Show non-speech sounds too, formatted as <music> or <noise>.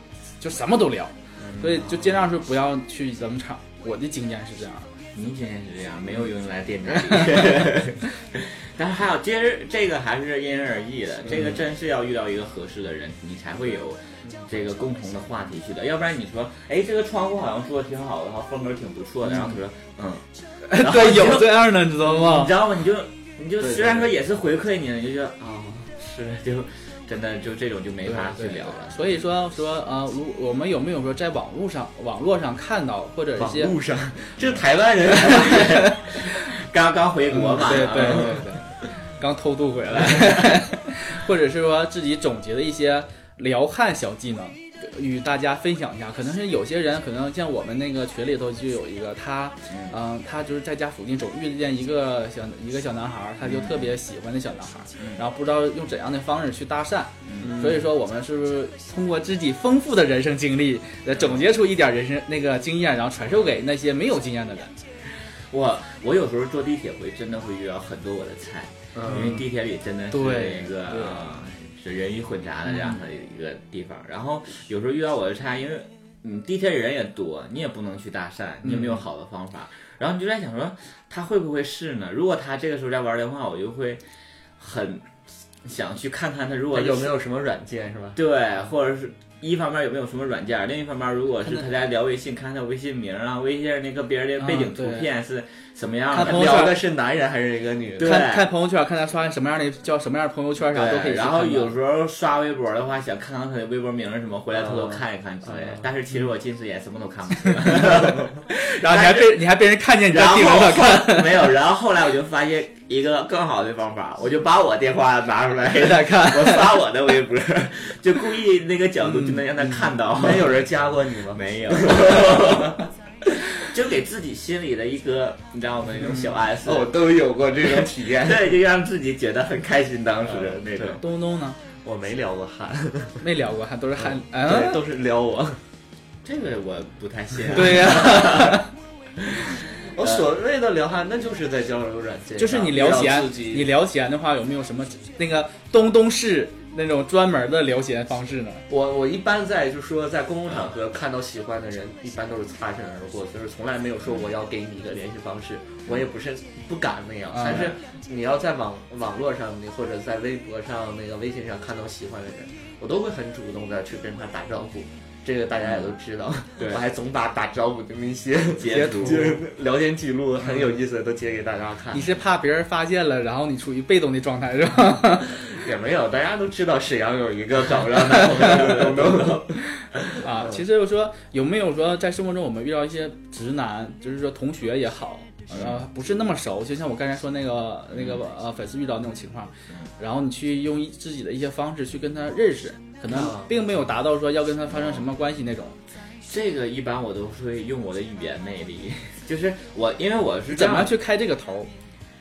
就什么都聊，所以就尽量是不要去冷场。我的经验是 <laughs> 这样的，你今天是这样，没有用来 <laughs> 垫底。里。 <laughs> 但是还有，其实这个还是因人而异嗯的，这个真是要遇到一个合适的人，你才会有这个共同的话题去聊。要不然你说，哎，这个窗户好像做的挺好的，哈，风格挺不错的，然后他说，嗯，然后对，你就有这样的，你知道你吗？知道吗？你就你就对对虽然说也是回馈你了，你就觉得啊，是就真的就这种就嗯没法去聊了。所以说说呃，如我们有没有说在网络上网络上看到或者一网些路上，这台湾人刚刚回国嘛，嗯嗯对对啊对对，刚偷 <laughs> 渡回来，或者是说自己总结的一些撩汉小技能，与大家分享一下，可能是有些人可能像我们那个群里头就有一个他，嗯、他就是在家附近走，遇见一个小一个小男孩儿，他就特别喜欢那小男孩儿，然后不知道用怎样的方式去搭讪，所以说我们是不是通过自己丰富的人生经历，来总结出一点人生那个经验，然后传授给那些没有经验的人。我我有时候坐地铁回，真的会遇到很多我的菜，因为地铁里真的是对一个对啊是人鱼混杂的这样的一个地方。然后有时候遇到我的菜，因为嗯地铁里人也多，你也不能去搭讪，你也没有好的方法。然后你就在想说他会不会是呢？如果他这个时候在玩电话，我就会很想去看看他如果有没有什么软件是吧？对，或者是一方面有没有什么软件儿，另一方面如果是他在聊微信，看他微信名啊，微信上那个别人的背景啊图对片是什么样看的，朋友圈聊的是男人还是一个女的？对看看朋友圈，看他刷什么样的叫什么样的朋友圈啊啥都可以对，去然看看。后有时候刷微博的话，想看看他的微博名是什么，回来偷偷啊看一看之类的啊。但是其实我近视眼什么都看 <laughs> 不清。然后你还被你还被人看见你 <laughs> 在然后 <laughs> 盯着他看，没有，然后后来我就发现一个更好的方法，我就把我电话拿出来，谁在看？我发我的微博， <laughs> 就故意那个角度就能嗯让他看到。没有人加过你吗？没有， <laughs> 就给自己心里的一个，你知道吗？那种小嗯暗示，哦，都有过这种体验。对，就让自己觉得很开心，当时的那种。 <laughs> 东东呢？我没聊过汉，没聊过，还都是汉 <laughs> 对，嗯，都是撩我。这个我不太信、啊。对呀、我所谓的撩汉，那就是在交友软件上，就是你聊让闲自，己你聊闲的话，有没有什么那个东东式那种专门的聊闲方式呢？我我一般在就是说在公共场合看到喜欢的人，一般都是擦身而过，就是从来没有说我要给你一个联系方式，我也不是不敢那样。嗯但啊是你要在网网络上，你或者在微博上、那个微信上看到喜欢的人，我都会很主动的去跟他打招呼。这个大家也都知道，嗯对我还总把打招呼的那些截图嗯就是聊天记录很有意思的都截给大家看你。是怕别人发现了，然后你处于被动的状态是吧？也没有，大家都知道沈阳有一个搞浪 <laughs> 的朋友，嗯啊，其实我说有没有说在生活中我们遇到一些直男，就是说同学也好，嗯然后不是那么熟，就像我刚才说那个那个呃粉丝遇到那种情况，然后你去用一自己的一些方式去跟他认识，可能嗯啊并没有达到说要跟他发生什么关系那种，这个一般我都会用我的语言魅力， <laughs> 就是我，因为我是这怎么样样去开这个头？